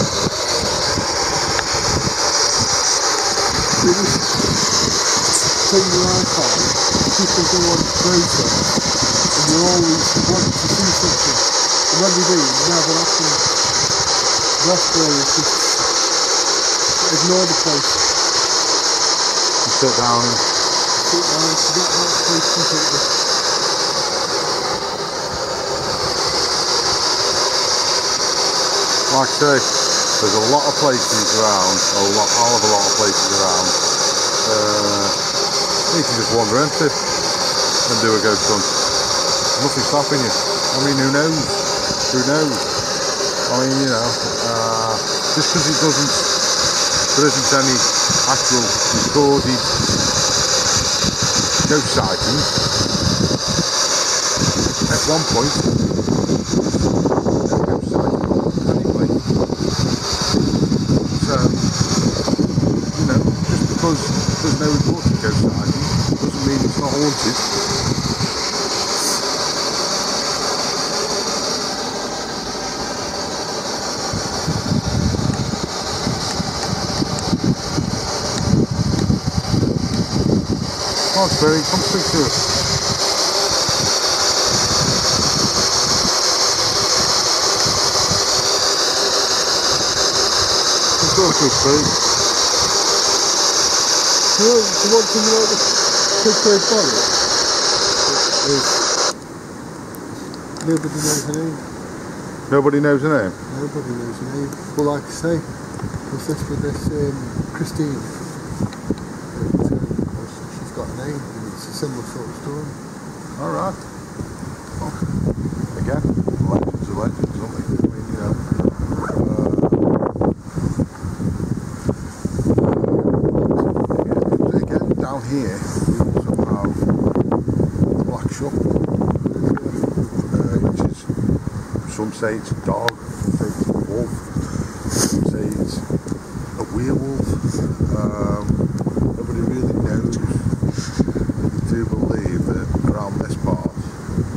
thing you are called, people go on process and you always want to see something. And when they do, it never happens. The best way is just ignore the place. You sit down and Sit down, forget about the place completely. like I say, there's a lot of places around, a lot, all of a lot of places around. Uh, you can just wander into and do a ghost hunt. Nothing stopping you. I mean, who knows? Who knows? I mean, you know, uh, just because it doesn't, there isn't any actual recorded ghost sightings. At one point, anyway. So, you know, just because there's no reported ghost sighting doesn't mean it's not haunted. Come on, Spirit, come speak to us. Come to. You know, you want to know the picture of Barry? Is nobody knows her name. Nobody knows her name. Nobody knows her name. But like I say, was this with this um, Christine? But, um, she's got a name and it's a similar sort of story. All right. Well, again, legends are legends, aren't they? I mean, you. Uh, again, down here, the Black Shuck, uh, which is, some say it's a dog, some say it's a wolf, some say it's a werewolf. Um, nobody really knows. We do believe that around this part,